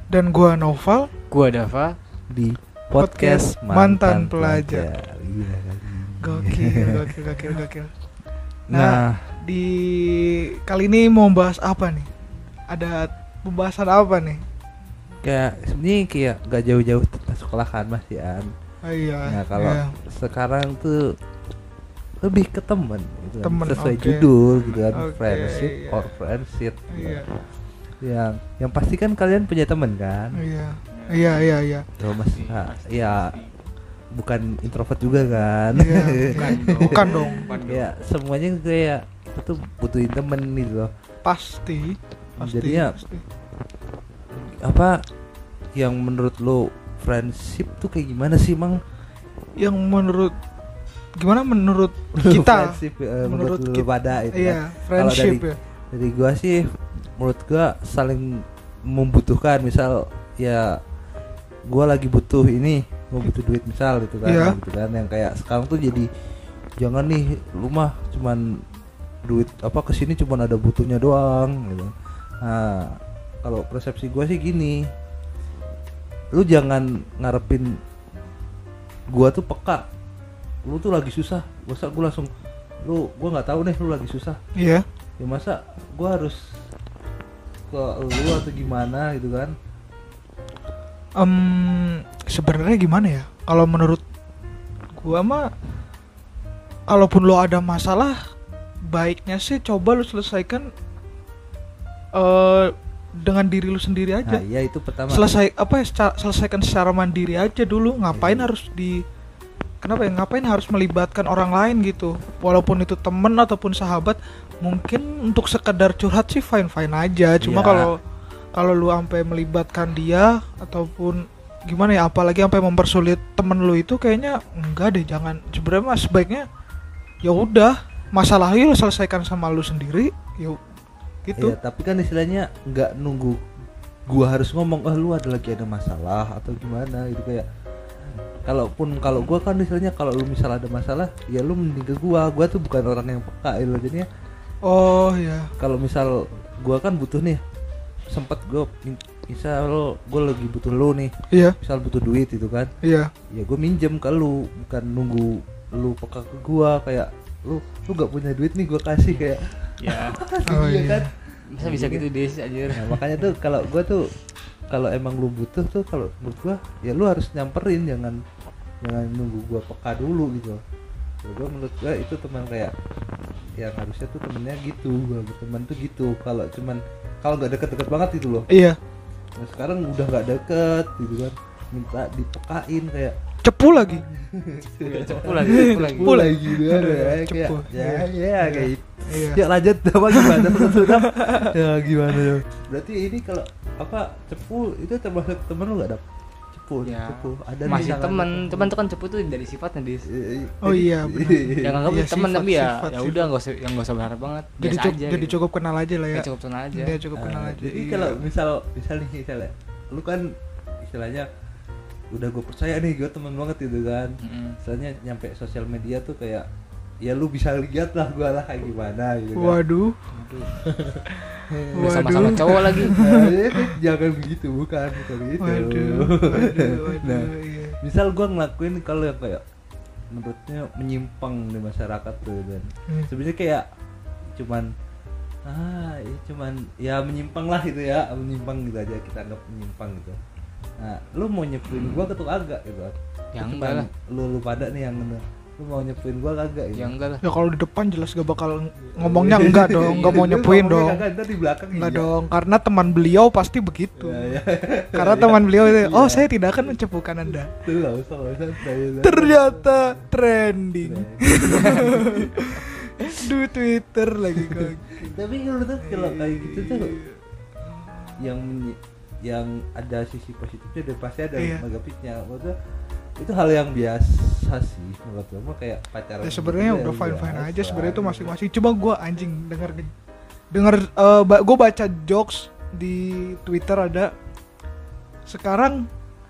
dan gua Noval Gua Dava. di podcast, Podcast Mantan Pelajar. Gila kan? gokil gokil gokil gokil Nah, di kali ini mau bahas apa nih ada pembahasan apa nih kayak sebenarnya kayak gak jauh-jauh tentang sekolah kan Mas Ian. oh, iya Nah, kalau iya. sekarang tuh lebih ke temen gitu kan. Temen, sesuai oke. judul gitu kan Oke, friendship iya. or friendship iya yang yang pasti kan kalian punya temen kan iya iya iya iya Tuh, Mas nah, ya bukan introvert juga kan Iya, bukan. bukan dong Iya. ya semuanya kayak itu butuhin temen gitu loh pasti pasti Jadinya- pasti. apa yang menurut lo friendship tuh kayak gimana sih mang yang menurut gimana menurut kita friendship eh, menurut menurut, lo kita- pada itu kan. iya friendship ya dari gua sih menurut gua saling membutuhkan misal ya gua lagi butuh ini gua butuh duit misal gitu kan Iya. gitu kan yang kayak sekarang tuh jadi jangan nih lu mah cuman duit apa kesini cuman ada butuhnya doang gitu nah kalau persepsi gua sih gini lu jangan ngarepin gua tuh peka lu tuh lagi susah masa gua langsung lu gua nggak tahu nih lu lagi susah iya ya masa gue harus ke lu atau gimana gitu kan Em, sebenarnya gimana ya kalau menurut gua mah kalaupun lo ada masalah baiknya sih coba lo selesaikan eh dengan diri lo sendiri nah aja iya itu pertama selesai apa ya secara- selesaikan secara mandiri aja dulu ngapain Iya. harus di kenapa ya ngapain harus melibatkan orang lain gitu walaupun itu temen ataupun sahabat mungkin untuk sekedar curhat sih fine fine aja Iya. cuma kalau kalau lu sampai melibatkan dia ataupun gimana ya apalagi sampai mempersulit temen lu itu kayaknya enggak deh jangan sebenarnya mas sebaiknya ya udah masalahnya lu selesaikan sama lu sendiri yuk gitu Iya, tapi kan istilahnya nggak nunggu gua harus ngomong ah lu ada lagi ada masalah atau gimana gitu kayak kalaupun kalau gua kan istilahnya kalau lu misal ada masalah ya lu mending ke gua gua tuh bukan orang yang peka gitu loh. jadinya oh ya kalau misal gua kan butuh nih sempet gua misal lo gua lagi butuh lu nih iya misal butuh duit gitu kan iya ya gue minjem ke lu bukan nunggu lu peka ke gua kayak lu lu gak punya duit nih gua kasih kayak Ya. Oh, Iya iya. kan Masa bisa gitu Des anjir. Nah, makanya tuh kalau gua tuh kalau emang lu butuh tuh kalau menurut gua ya lu harus nyamperin jangan jangan nunggu gua peka dulu gitu Kalau gua menurut gua itu teman kayak yang harusnya tuh temennya gitu gua berteman tuh gitu kalau cuman kalau nggak deket-deket banget gitu loh iya nah, sekarang udah nggak deket gitu kan minta dipekain kayak cepu lagi Cepu lagi, cepu lagi. Cepu lagi. gitu kan Aduh, ya, kayak cepu. ya Iya. ya kayak gitu. Iya. ya lanjut apa gimana tuh Dam? ya gimana tuh berarti ini kalau apa cepu itu termasuk temen lu gak dap cepu Ya. cepu ada Masih misalkan- temen, teman tuh kan cepu tuh dari sifatnya Des. Eh, Oh jadi- iya, benar. Yang anggap Iya, teman sifat, tapi ya sifat, ya sifat. udah enggak usah yang enggak usah berharap banget. jadi Biasa cukup aja. jadi gitu. cukup kenal aja lah ya Ya, cukup tenang aja. dia cukup kenal Ah, aja jadi Iya. kalau misal misal nih misalnya lu kan istilahnya udah gue percaya nih gue temen banget gitu kan Mm-mm. misalnya nyampe sosial media tuh kayak ya lu bisa lihat lah gue lah kayak gimana gitu kan. waduh Aduh. waduh Udah sama-sama cowok lagi. Nah, ya kan jangan begitu bukan bukan gitu waduh waduh, waduh, Nah. iya. misal gua ngelakuin kalau yang kayak menurutnya menyimpang di masyarakat tuh dan Hmm. sebenarnya kayak cuman ah ya cuman ya menyimpang lah gitu ya menyimpang gitu aja kita anggap menyimpang gitu nah lu mau nyepuin gua ketuk agak gitu Ya Cuman enggak lah. lu lu pada nih yang ngene, lu mau nyepuin gua kagak gitu Ya enggak lah. ya kalau di depan jelas gak bakal ngomongnya enggak dong nggak mau nyepuin Ngomongnya dong kagak, ntar di belakang enggak iya. dong karena teman beliau pasti begitu Ya, ya. karena teman beliau itu oh Iya. saya tidak akan mencepukan anda Tuh, nggak usah, nggak usah, nggak Iya. usah. ternyata trending di twitter lagi kok Iya. tapi kalau tuh kalau kayak gitu tuh yang menyi- yang ada sisi positifnya dan pasti ada Iya. negatifnya maksudnya itu hal yang biasa sih menurut gue mah kayak pacaran ya sebenarnya gitu ya udah fine fine biasa. aja sebenarnya itu masing-masing cuma gue anjing denger denger eh, ba- gue baca jokes di twitter ada sekarang